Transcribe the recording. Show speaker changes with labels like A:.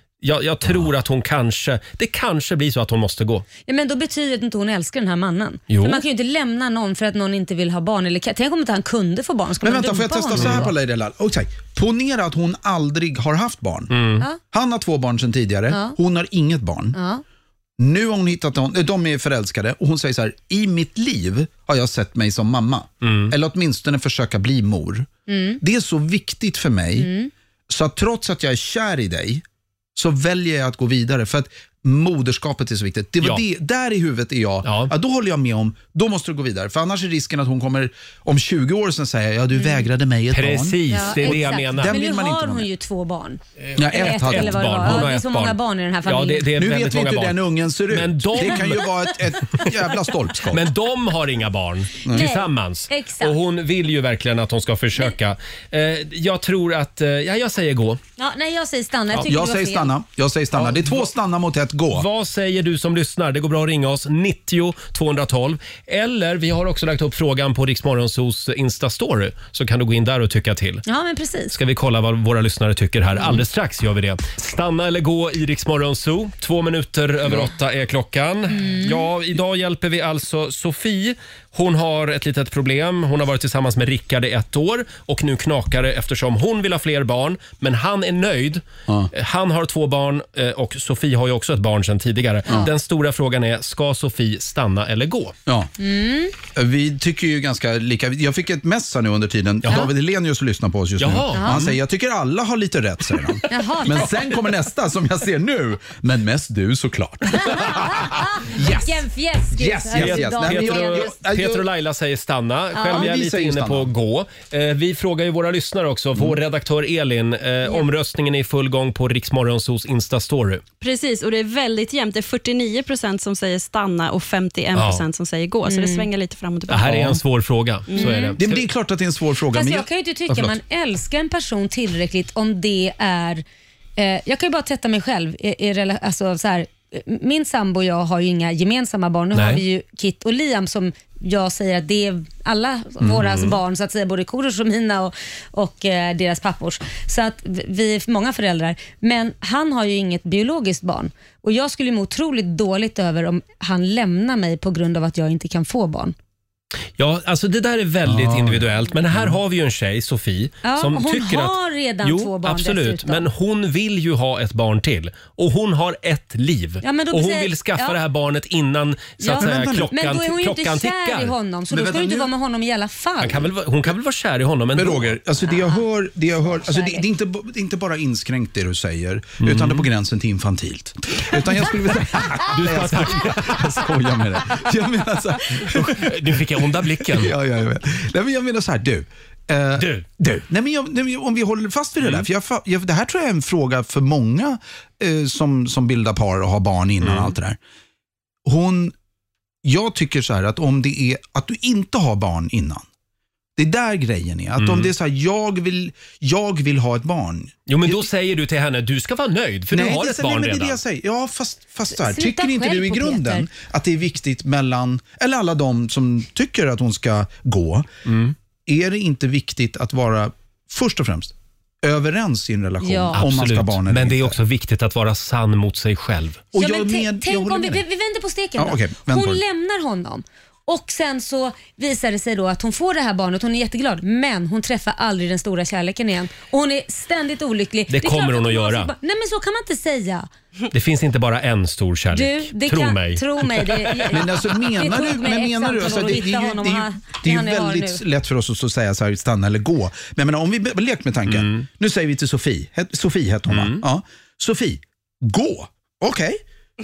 A: Jag, jag tror att hon kanske, det kanske blir så att hon måste gå.
B: Ja, men då betyder det inte att hon älskar den här mannen.
A: Jo.
B: För man kan ju inte lämna någon för att någon inte vill ha barn. Eller, tänk om inte han kunde få barn. Skulle
C: Men
B: man
C: vänta, får jag
B: dumpa
C: testa
B: honom
C: så här
B: då?
C: på Lady Lal? Okej, Ponera att hon aldrig har haft barn.
B: Ja.
C: Han har två barn sedan tidigare,
B: Ja.
C: hon har inget barn.
B: Ja.
C: Nu har hon hittat någon, eh, de är förälskade och hon säger så här, i mitt liv har jag sett mig som mamma. Eller åtminstone försöka bli mor.
D: Mm.
C: Det är så viktigt för mig,
D: Mm.
C: så att trots att jag är kär i dig, så väljer jag att gå vidare. För att moderskapet är så viktigt. Det var
D: Ja.
C: det, där i huvudet är jag, ja. då håller jag med om, då måste du gå vidare. För annars är risken att hon kommer om 20 år sen säga, ja du vägrade mig ett barn.
B: exakt.
C: Den
B: Men nu
C: vill man inte
B: har
C: ha med.
B: hon ju två barn.
C: Ja, ett hade
B: eller
C: ett
B: vad det
C: barn.
B: var.
C: Hon
B: Ja,
C: har
B: det är
C: ett
B: så många
C: barn.
B: barn i den här
A: Ja,
B: familjen.
A: det, det är
C: Nu vet
A: väldigt
C: vi
A: många
C: inte hur
A: barn.
C: den ungen ser ut.
A: Men de...
C: Det kan ju vara ett- ett jävla stolpskott.
A: Men de har inga barn
C: Nej.
A: tillsammans.
B: Exakt.
A: Och hon vill ju verkligen att hon ska försöka. Eh, jag tror att, eh, ja jag säger gå.
B: Ja, nej, jag säger stanna. Jag, tycker
C: jag
B: det var
C: säger
B: fel.
C: stanna. Jag säger stanna. det är två stanna mot ett gå.
A: Vad säger du som lyssnar? Det går bra att ringa oss, 90 212. Eller vi har också lagt upp frågan på Riksmorgonsos Insta-story. Så kan du gå in där och tycka till.
B: Ja, men precis.
A: Ska vi kolla vad våra lyssnare tycker här. Alldeles strax gör vi det. Stanna eller gå i Riksmorgonso. Två minuter över åtta är klockan. Ja, idag hjälper vi alltså Sofie. Hon har ett litet problem. Hon har varit tillsammans med Rickard i ett år och nu knakar det eftersom hon vill ha fler barn. Men han är nöjd. Han har två barn eh, och Sofie har ju också ett barn sedan tidigare. Den stora frågan är, ska Sofie stanna eller gå?
C: Ja. Mm. Vi tycker ju ganska lika. Jag fick ett mess här nu under tiden. David Hellenius lyssnar på oss just nu.
A: Jaha.
C: Och
A: Jaha.
C: Han säger, jag tycker alla har lite rätt, säger han.
B: Jaha.
C: Men sen kommer nästa som jag ser nu. Men mest du såklart.
B: Yes. Vilken fjäsk!
C: Yes, yes, yes. Nej, men
A: Peter,
C: jag-
A: och,
C: jag- jag-
A: Peter och Laila säger stanna.
C: Ja.
A: Själv är
C: Ja,
A: jag
C: vi
A: lite
C: säger
A: inne
C: stanna. Mm.
A: på gå. Eh, vi frågar ju våra lyssnare också. Vår redaktör Elin, eh, omröstningen är i full gång på Riksmorgonsos Insta-story.
E: Precis, och det är väldigt jämnt. Det är 49 procent som säger stanna och 51 procent som säger gå. Så det
A: Mm.
E: svänger lite fram och
A: Det
E: tillbaka.
A: här är en svår fråga. Så är
B: Mm.
A: det.
C: Det, men det är klart att det är en svår fråga.
B: Fast
C: men
B: jag kan ju inte tycka
C: Ja, förlåt.
B: man älskar en person tillräckligt om det är Eh, jag kan ju bara tätta mig själv. I, i, rela- alltså, så här, eh, min sambo och jag har ju inga gemensamma barn. Nu
F: Nej.
B: har vi ju Kit och Liam som jag säger att det är alla våra
F: Mm.
B: barn, så att säga, både Korosh och mina och, och eh, deras pappors. Så att vi- vi är många föräldrar. Men han har ju inget biologiskt barn och jag skulle må otroligt dåligt över om han lämnar mig på grund av att jag inte kan få barn.
A: Ja, alltså det där är väldigt
C: Ah.
A: individuellt. Men
C: Mm.
A: här har vi ju en tjej, Sofie,
B: Ja,
A: som
B: hon
A: tycker
B: har
A: att...
B: redan
A: jo,
B: två barn
A: absolut.
B: dessutom.
A: Men hon vill ju ha ett barn till. Och hon har ett liv.
B: Ja, men då
A: och hon
B: säger-
A: vill skaffa
B: ja.
A: det här barnet innan så att säga,
B: men,
A: klockan,
B: men då är hon ju inte
A: klockan
B: kär
A: tickar.
B: i honom, så då ska du inte vara med honom i alla fall.
A: Han kan väl, vara- hon kan väl vara kär i honom
C: Men
A: ändå?
C: Roger, alltså det jag hör, det, jag hör, alltså det, det, är inte, b- det är inte bara inskränkt det du säger, utan det är på gränsen till infantilt. Utan jag skulle vilja säga...
A: Du
C: Nej, jag
A: ska-
C: skojar. Jag skojar med dig. Jag menar så här...
A: Nu fick jag onda blicken.
C: Ja, ja, jag vet. Nej, men jag menar så här, du. eh,
A: du. Mm.
C: Nej, men jag, nej, men om vi håller fast vid det där. För jag, fa- jag, det här tror jag är en fråga för många eh, som, som bildar par och har barn innan
A: Mm.
C: och allt det där. Hon, jag tycker så här att om det är att du inte har barn innan, det är där grejen är. Att om
A: Mm.
C: det är så här, jag vill, jag vill ha ett barn.
A: Jo, men då säger du till henne, du ska vara nöjd för
C: nej,
A: du har
C: det,
A: ett barn
C: nej, men det är det
A: redan.
C: jag säger. Ja, fast, fast så här,
A: Sluta
C: tycker inte
A: själv
C: du i
A: på
C: grunden
A: Peter.
C: att det är viktigt mellan, eller alla de som tycker att hon ska gå,
A: Mm.
C: är det inte viktigt att vara, först och främst, överens i en relation om man ska ha
A: Absolut.
C: barn eller
A: Men det är också viktigt att vara sann mot sig själv.
C: Och
B: ja,
C: jag
B: men eh, tänk-
C: men- jag
B: tänk
C: håller
B: om vi,
C: med
B: vi
C: dig.
B: vi vänder på steken
C: Ja,
B: då.
C: okej, vänd
B: Hon
C: på det.
B: lämnar honom och sen så visar det sig då att hon får det här barnet, hon är jätteglad, men hon träffar aldrig den stora kärleken igen. Och hon är ständigt olycklig.
A: Det
B: är klart
A: kommer hon att
B: har
A: göra.
B: sitt barn- Nej men så kan man inte säga.
A: Det finns inte bara en stor kärlek.
B: Du, det
A: tro
B: kan-
A: mig.
B: tro mig, det-
C: Men alltså menar
B: Det
C: du,
B: tog mig
C: men
B: X
C: menar du
B: antal
C: alltså,
B: år att
C: det, det, är ju-
B: hitta
C: det,
B: honom
C: är ju-
B: här.
C: det är ju
B: Han är har
C: väldigt
B: nu.
C: lätt för oss att säga så här, stanna eller gå. Men jag menar, om vi be- lek med tanken. Nu säger vi till Sofie, het, Sofie hette hon va? Ja. Sofie, gå. Okej.